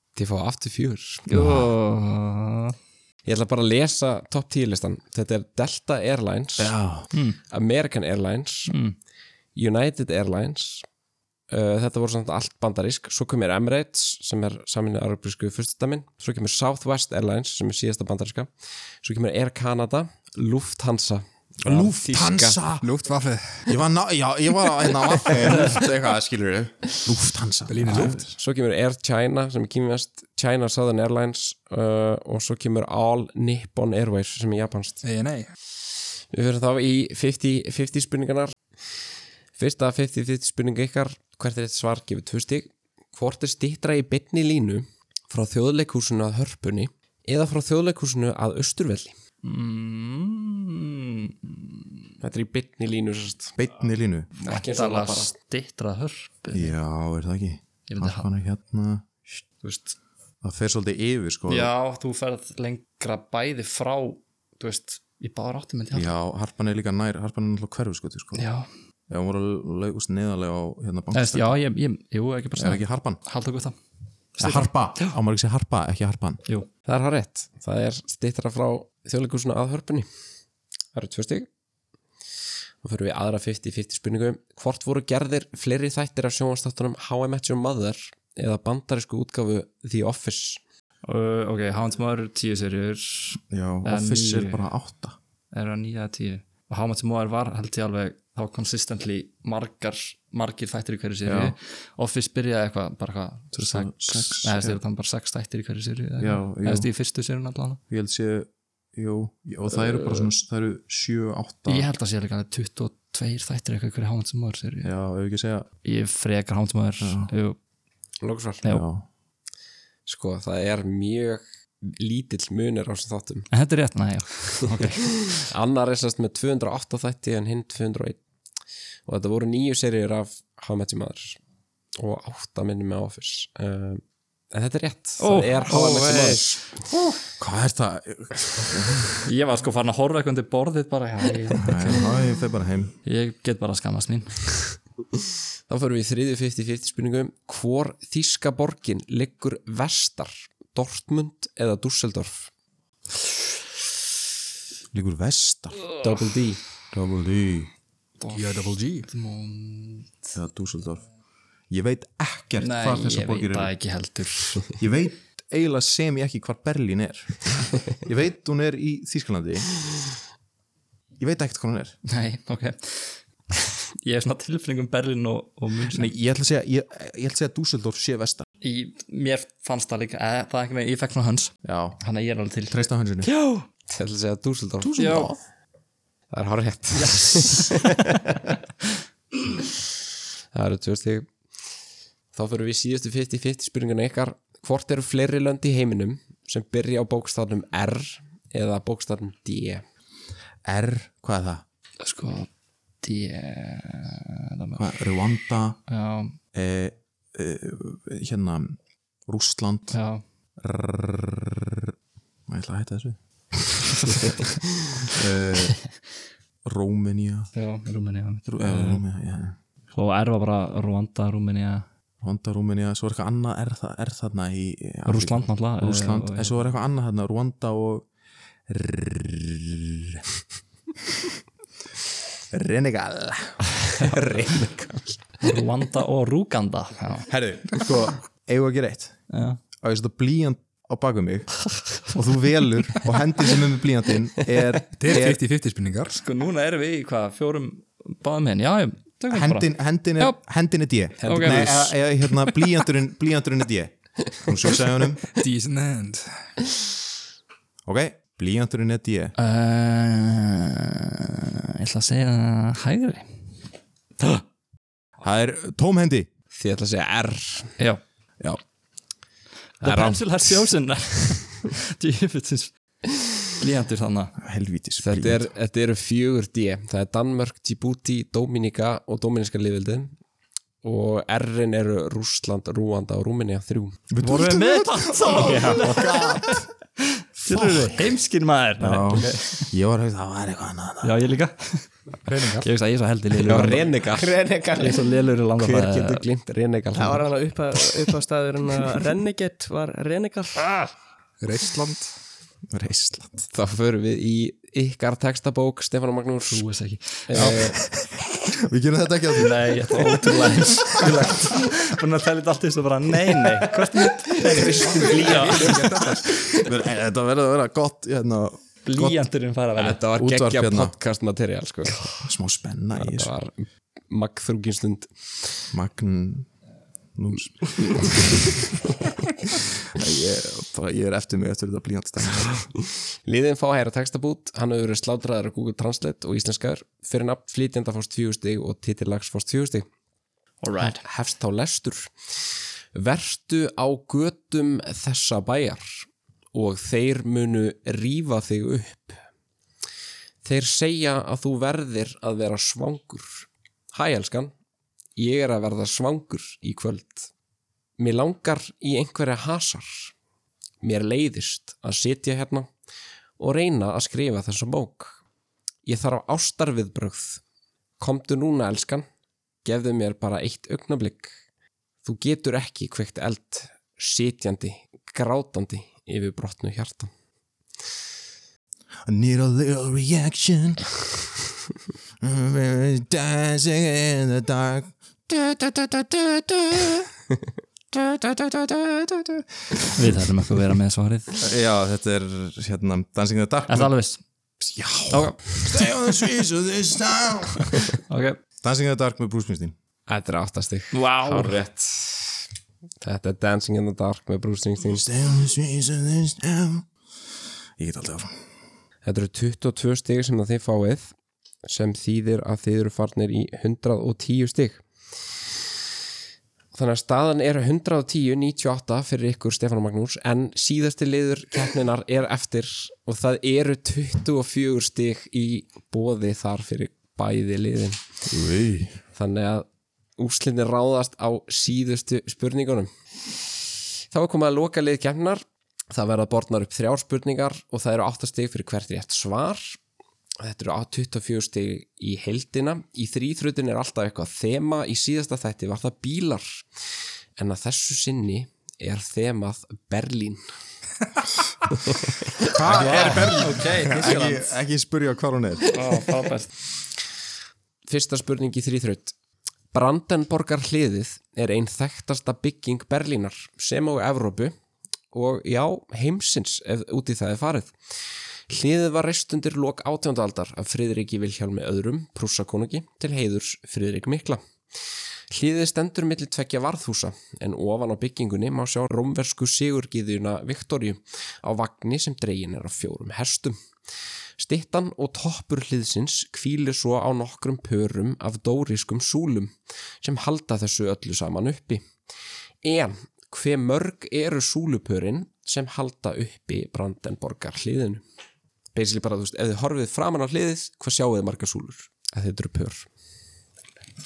Þið fá aftur fjör Jú Ég ætla bara að lesa topp 10 listan Þetta er Delta Airlines Já American Airlines Mm. United Airlines uh, Þetta voru samt allt bandarísk Svo kemur Emirates sem er saminu arabísku fyrstudæmin Svo kemur Southwest Airlines sem er síðasta bandaríska Svo kemur Air Canada Lufthansa Lufthansa Luftwaffe, Ég var, ná, já, ég var að hérna vaffi Luft eitthvað, skilur við Lufthansa Línu Luft Svo kemur Air China sem er kýmjast China Southern Airlines uh, og svo kemur All Nippon Airways sem er japanskt. ei nei Við fyrir þá í 50, 50 spurningarnar. Fyrsta 50-50 spurninga ykkar, hvert er þetta svar gefið tvö stík? Hvort er stýttra í bytni línu frá þjóðleikúsinu að hörpunni eða frá þjóðleikúsinu að austurvelli? mm, Þetta er í bytni línu sérst. Beinni línu Ekki eins og Tala bara bara, stittra hörpu Já, er það ekki Ég myndi Harpan er hérna þú veist, Það fer svolítið yfir sko Já, þú ferð lengra bæði frá þú veist, í bára áttum myndi ég halda. Já, harpan er líka nær, harpan er náttúrulega hverfi sko, sko. Já, Já, hún voru að laugust neðarlega á hérna Eða, veist, bankastæð já ég, ég, jú, ekki bara Er segja ekki harpan? Halda okkur það Er harpa? Á maður ekki sé harpa, ekki harpan Jú, það er hár rétt. Það er stittra frá þjóðleikursuna að hörpunni. Það eru tvö stig. Þá fyrir við í aðra 50-50 spurningu. Hvort voru gerðir fleiri þættir af sjónvastáttunum How I Met Your Mother eða bandarísku útgáfu The Office? uh, ok, Houndsmore tíu serjur er Já, En office er níu. bara átta að nýja eða tíu og Houndsmore var held ég alveg þá consistently margar margir þættir í hverju serju Office byrjaði eitthvað bara Þú hvað veist, það- sex, eða þú veist, það var bara sex þættir í hverju serju eða Já, eitthvað. jú. eða þú veist, í fyrstu serjun allan Ég held sé, jú Og það eru bara svona, það eru sjö, átta ég held að sé líka alveg 22 þættir eitthvað í hverju Houndsmore serju Já, ef ekki segja ég frekar Houndsmore jú, Lóksvar. Já. Já, Sko, það er mjög lítill munir á þessum þáttum. en þetta er rétt, næja Annar er sérst með 208 þætti en hinn 201 og þetta voru nýju seríur af How I Met Your Mother og átta minni með Office um, en þetta er rétt, Ó, það er How I Met Your Mother Hvað er það? Ég var sko farin að horfa eitthvað undir borðið bara, já, ég, Æ, það fer bara heim ég get bara að skammast mín. Þá fyrir við í þriðju 50-50 spurningum Hvor þýska borgin liggur vestar? Dortmund eða Dusseldorf? Líkur vestar Double D Double D Double G eða Dusseldorf ég veit ekkert Nei, hvar þessar ég veit borgir það eru ekki heldur. ég veit eiginlega sem ég ekki hvar Berlín er ég veit hún er í Þýskalandi ég veit ekkert hvað hún er Nei, ok. Ég hef svona tilfinning um Berlin og, og München. Nei, ég ætla að segja, ég, ég ætla að segja að Dusseldorf sé vestar Í, mér fannst það líka, eða, það er ekki með, ég fekk svona hans. já, Þannig að ég er alveg til. treysta hansinu Já, Þetta er að segja Dusseldorf já. Það er hár rétt Það eru tvö stig Þá fyrir við í síðustu 50-50 spurninguna ykkar Hvort eru fleiri lönd í heiminum sem byrja á bókstafnum R eða bókstafnum D R, hvað er það? Sko, D, það með, Hvað, Rwanda já, e, e, hérna Rússland já. Rrrr. Má ég ætla að hætta þessu uh, Rómenía Já, Rúmeníja. Honda Og R var bara Rwanda, Rúmeníja, Rúmenía, svo er eitthvað annað er, það, er þarna í Afríku. Rússland náttúrulega. Rússland, en Eh, og- svo er eitthvað annað þarna Rwanda og Rrrr. Renegal Rwanda og Rúganda. Já, Herðu, sko, eigum við að gera eitt já. á ég setja blíjant á baku mig og þú velur og hendið sem er með blíjantinn er, Þetta er er 50-50 spurningar Sko núna erum við í hvað, fjórum báðum henn, já, ég tökum bara. hendin, hendin er, Já. hendin er D Ok. Nei, eða, eða, hérna, blíjanturinn blíjanturinn er D hún svo sagði honum, Decent end ok, blíjanturinn er D Uh, Eh, ég ætla að segja hægri. það er tómhendi Þið ætla að segja R Já. Já. The pencil has chosen. Djöfutins. Blíjandur þannig. helvítis Þetta, er, þetta eru fjögur D Það er Danmörk, Djibouti, Dominika og Dominíska liðvildið og R-in eru Rússland, Rúanda og Rúminja þrjú Voru við með þetta? Oh Sérur þið, heimskin maður. Já, Nei. ég var að hugsa, það var eitthvað annað Já, ég líka. Hreiningar Ég veist að ég er svo heldur Já, lélur. Renegal Ég er svo lélur í langa Hver getur glimt Renegal það var alveg upp að, upp að staður en að Renegade var Renegal Reisland Reisland Þá förum við í ykkar textabók Stefán Magnús Þú veist ekki. Við gerum þetta ekki að því Nei, þetta var ótrúlega heimskulegt Búin að tella þetta allt í þessu bara Nei, nei, hvert er Kristin blíjant Þetta verður að vera gott hérna, Blíjanturinn fara að vera Þetta var Útvarp geggja hérna. podcast material sko. smá spenna í Þetta þessu var magþrúkinstund Magn Nús ég, bara, ég er eftir mig eftir þetta blíjantstæð Liðin fá hæra textabút, hann hefur verið slátraður á Google Translate og íslenskaður fyrir nafn flytjenda fórst fjögustig og titillags fórst fjögustig Alright hefst þá lestur Vertu á götum þessa bæjar og þeir munu rífa þig upp Þeir segja að þú verðir að vera svangur Hæ elskan, ég er að verða svangur í kvöld Mér langar í einhverja hasar Mér leiðist að sitja hérna og reyna að skrifa þessa bók Ég þarf ástarviðbrögð Komdu núna elskan, gefðu mér bara eitt augnablik Þú getur ekki kveikt eld, sitjandi, grátandi yfir brotnu hjarta I need a little reaction Dancing in the dark Du, du, du, du, du, du. Du, du, du, du, du, du. Við þarfum ekki að vera með svarið Já, þetta er hérna Dancing in the Dark Er það alveg viss? Já Stay on the streets of this town Ok Dancing in the Dark með Bruce Springsteen Þetta er áttastig wow. Hárrétt Þetta er Dancing in the Dark með Bruce Springsteen Stay on the streets of this town Ég get aldrei áfram Þetta eru 22 stig sem að þið fáið sem þýðir að þið eru farnir í 110 stig Þannig að staðan er 110-98 fyrir ykkur Stefán og Magnús en síðasti liður keppninar er eftir og það eru 24 stig í bóði þar fyrir bæði liðin Úi þannig að úrslinni ráðast á síðustu spurningunum þá er komið að loka lið kemnar það verða borðnar upp þrjár spurningar og það eru 8 stig fyrir hvert rétt svar þetta eru á 24 stig í heldina í þrýþrutin er alltaf eitthvað þema í síðasta þætti var það bílar en að þessu sinni er þemað Berlín Hvað er Berlín? Ekki, ekki spurja hvað hún er Fyrsta spurning í þrýþraut. Brandenborgar hliðið er ein þekktasta bygging Berlínar sem á Evrópu og já, heimsins ef út í það er farið. Hliðið var reist undir lok 18. aldar af Friðriki Vilhjálmi öðrum, Prússakonungi, til heiðurs Friðrik Mikla. Hliðið stendur milli tvekja varðhúsa en ofan á byggingunni má sjá rómversku sigurgiðjuna Viktoríu á vagni sem dregin er á fjórum hestum. Stittan og toppur hliðsins kvílir svo á nokkrum pörum af dóriskum súlum sem halda þessu öllu saman uppi. En hve mörg eru súlupörin sem halda uppi Brandenborgar hliðinu? Basically bara, þú veist, ef þið horfið framan á hliðið, hvað sjáu þið marga súlur? Að þetta eru pör.